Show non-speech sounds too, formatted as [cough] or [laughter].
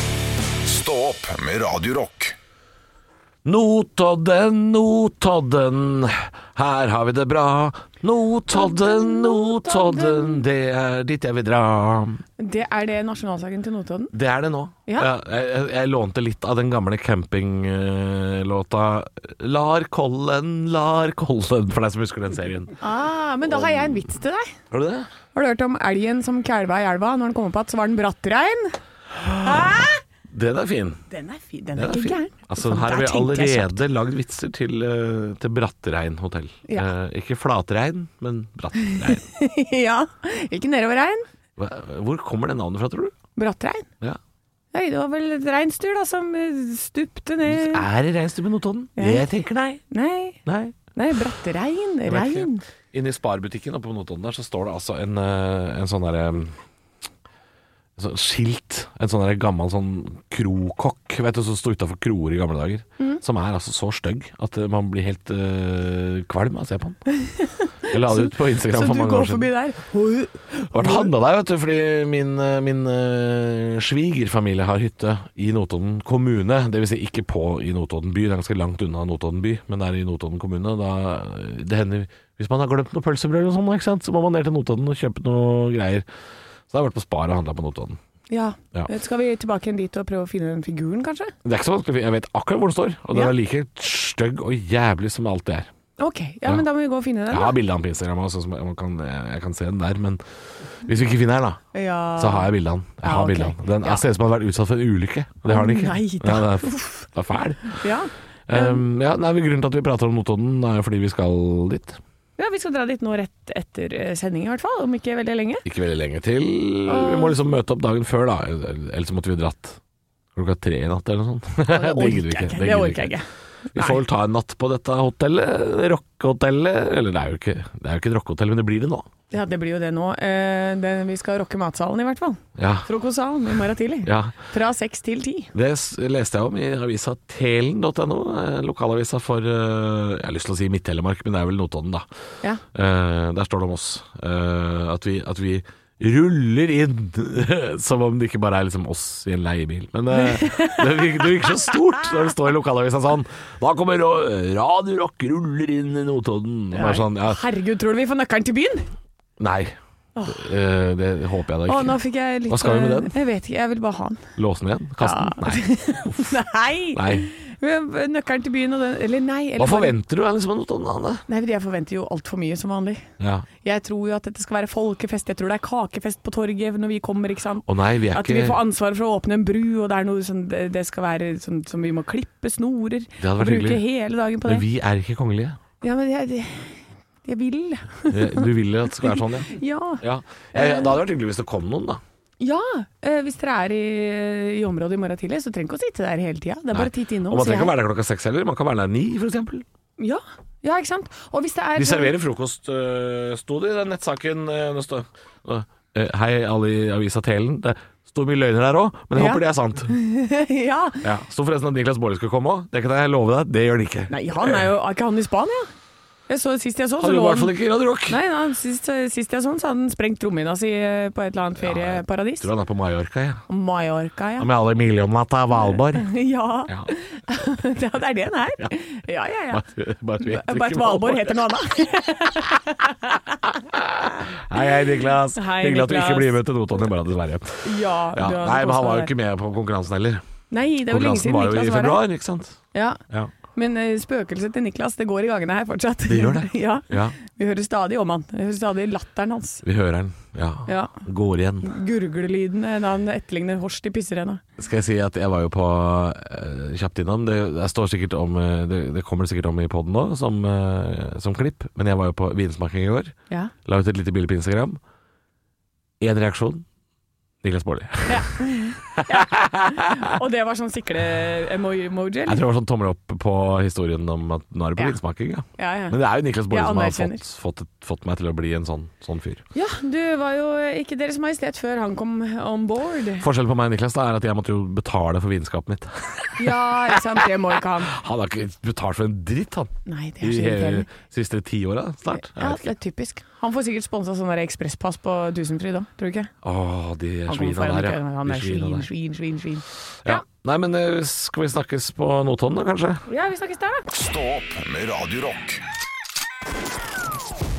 Stå opp med Radio Rock. Notodden, Notodden, her har vi det bra. Notodden, Notodden, det er dit jeg vil dra. Det er det nasjonalsangen til Notodden. Det er det nå. Ja. jeg, jeg- jeg lånte litt av den gamle campinglåta Lar Kollen, Lar Kollen, for deg som husker den serien. Ah, men da har jeg en vits til deg. Har du det? Har du hørt om elgen som kælva i elva? Når den kom opp igjen, så var den brattrein. Hæ? Den er fin. Den er, fi, den Den er er ikke fin. gæren. Altså, Faen, her har vi der tenkte jeg allerede lagd vitser til, eh, til Brattrein hotell. Ja. Eh, ikke Flatrein, men Brattrein. [laughs] kjapt. [laughs] ja. Ikke nedoverrein. Hva- Hvor kommer det navnet fra, tror du? Brattrein. Ja. Nei, det var vel et reinsdyr da, som eh, stupte ned Er det reinsdyr på Notodden? Jeg tenker nei. Nei, Nei. nei brattrein. Jeg vet Rein. ikke. Inne i Sparbutikken oppe på Notodden der, så står det altså en, eh, en sånn derre mm, så- Skilt. En sånn der gammel sånn krokokk vet du, som sto utafor kroer i gamle dager. Mm. Som er altså så stygg at eh, man blir helt eh, kvalm av å se på den. Jeg la det ut på Instagram [laughs] Så for du mange år går siden. forbi der. Hoi. Det var handla der, vet du, fordi min, eh, min eh, svigerfamilie har hytte i Notodden kommune. Dvs. Si ikke på i Notodden by, det er ganske langt unna Notodden by, men det er i Notodden kommune. Da, eh, det hender Hvis man har glemt noe pølsebrød eller sånn, ikke sant, så må man ned til Notodden og kjøpe noe greier. Så da har jeg vært på Spar og handla på Notodden. Ja. Eh, Ja. Skal vi tilbake igjen dit og prøve å finne den figuren, kanskje? Det er ikke så vanskelig, jeg vet akkurat hvor den står, og den Ja. er like stygg og jævlig som alt det er. Ok, ja, Ja. men da må vi gå og finne den. Jeg har da. bilde av den på Instagram, også, så man kan, jeg kan se den der, men hvis vi ikke finner den, da Ja. Så har jeg bildet av den. Jeg Ja, har ok. bildet av den. Den Ja. jeg ser ut som han har vært utsatt for en ulykke. og Det har den ikke. Nei da. Ja, det, er, det er fæl. Ja. Um, ja, nei, men grunnen til at vi prater om Notodden, er jo fordi vi skal dit. Ja, vi skal dra dit nå rett etter eh, sending i hvert fall, om ikke veldig lenge. Ikke veldig lenge til. Vi må liksom møte opp dagen før, da. Ellers måtte vi dratt klokka tre i natt eller noe sånt. Det gidder vi ikke. [laughs] [laughs] Det orker jeg ikke. Det gidder vi orker jeg ikke. Vi får vel ta en natt på dette hotellet. Rockehotellet. Eller det er jo ikke, det er jo ikke et rockehotell, men det blir det nå. Ja, det blir jo det nå. Eh, det, vi skal rocke matsalen i hvert fall. Ja. Frokostsalen i morgen tidlig. ja. Fra seks til ti. Det s- leste jeg om i avisa telen.no, eh, lokalavisa for eh, Jeg har lyst til å si Midt-Telemark, men det er vel Notodden, da. Ja. Eh, der står det om oss. Eh, at, vi, at vi ruller inn [laughs] som om det ikke bare er liksom oss i en leiebil. Men eh, det, virker, det virker så stort når det står i lokalavisa sånn Da kommer Ro- Radio Rock ruller inn i Notodden. Og bare sånn, ja, Herregud, tror du vi får nøkkelen til byen? nei. Eh, det håper jeg da Å, ikke. nå fikk jeg litt Hva skal vi med eh, den? Jeg vet ikke, jeg vil bare ha den. Låse den igjen? Kaste den? Nei. [laughs] Nei! nei. Nøkkelen til byen og den Eller nei. Eller Hva forventer du liksom, av Notodden? Anne? Nei, men Jeg forventer jo altfor mye, som vanlig. Ja. Jeg tror jo at dette skal være folkefest. Jeg tror det er kakefest på torget når vi kommer, ikke sant. Å nei, vi er At ikke vi får ansvar for å åpne en bru, og det er noe sånn, det det skal være sånn som vi må klippe snorer. hadde vært og bruke hyggelig. hele dagen på det. Men vi er ikke kongelige. Ja, men jeg, jeg, jeg vil. Eh, Du vil at det skal være sånn, ja. Ja. ja. Eh, Det hadde vært hyggelig hvis det kom noen, da. ja. eh, Hvis dere er i, i området i morgen tidlig, så trenger dere ikke å sitte der hele tida. Det er bare å titte innom. Og man og si trenger ikke hei. være der klokka seks heller, man kan være der ni f.eks. Ja. ja, ikke sant. Og hvis det er sånn- De serverer frokost, øh, sto det i den nettsaken øh, nå står- nå, øh, Hei, alle i avisa Telen. Det sto mye løgner der òg, men jeg Ja. håper det er sant. [laughs] Ja. Ja. Sto forresten at Niklas Baarli skulle komme òg, det kan jeg love deg, det gjør han ikke. Eh, Nei, han er jo Er ikke han i Spania? Jeg så Sist jeg så, så Han gjorde i lå hvert fall han ikke Radio Rock. Nei, nei, sist, sist jeg så han, så hadde han sprengt romhinna si eh, på et eller annet ferieparadis. Tror han er på Mallorca, jeg. Mallorca, Ja. ja. Med alle millionene av Valborg. [laughs] Ja, Ja. [laughs] det er det den er. Ja, ja, ja. Bare, bare at vi heter Bert ikke Valborg heter noe annet. Hei, hei, Niklas. Hei, Hyggelig at du ikke Niklas. blir med til Notodden i morgen, dessverre. Ja, [laughs] Ja. du hadde Nei, men han koset var jo deg. ikke med på konkurransen heller. Nei, det er jo lenge Konkurransen siden var jo i Niklas var her. februar, ikke sant. Ja. Ja. Men eh, spøkelset til Niklas, det går i gangene her fortsatt. Det gjør det. [laughs] ja. ja. Vi hører stadig om han. Vi hører stadig latteren hans. Vi hører den. Ja. Ja. Går igjen. Gurglelydene da han etterligner Horst i pisserenna. Skal jeg si at jeg var jo på eh, kjapt innom. Det, det står sikkert om eh, det, det kommer sikkert om i poden nå, som, eh, som klipp. Men jeg var jo på vinsmaking i går. Ja. La [laughs] ut et lite bilde på Instagram. Én reaksjon. Niklas Baarli. Og det var sånn sikle-emoji? Jeg tror det var sånn tommel opp på historien om at nå er det Ja. politismaking, ja. Ja, ja. Men det er jo Niklas Baarli Jeg som har anerkjenner. fått, fått, fått meg til å bli en sånn, sånn fyr. ja, du var jo ikke Deres Majestet før han kom on board. [laughs] Forskjellen på meg og Niklas da er at jeg måtte jo betale for vinskapet mitt. Ja, ikke sant. Det må ikke han. Han har ikke betalt for en dritt, han. Nei, det I er så hele irriterende. siste tiåra snart. Jeg Ja, vet ikke. det er typisk. Han får sikkert sponsa sånn der ekspresspass på Tusenfryd òg, tror du ikke? Åh, de Han kommer svina foran der, køen, ja. Han De er svina svin, der. svin, svin, svin. Ja. Nei, men eh, skal vi snakkes på Notodden da, kanskje? Ja, vi snakkes der, da. Stå opp med Radio Rock.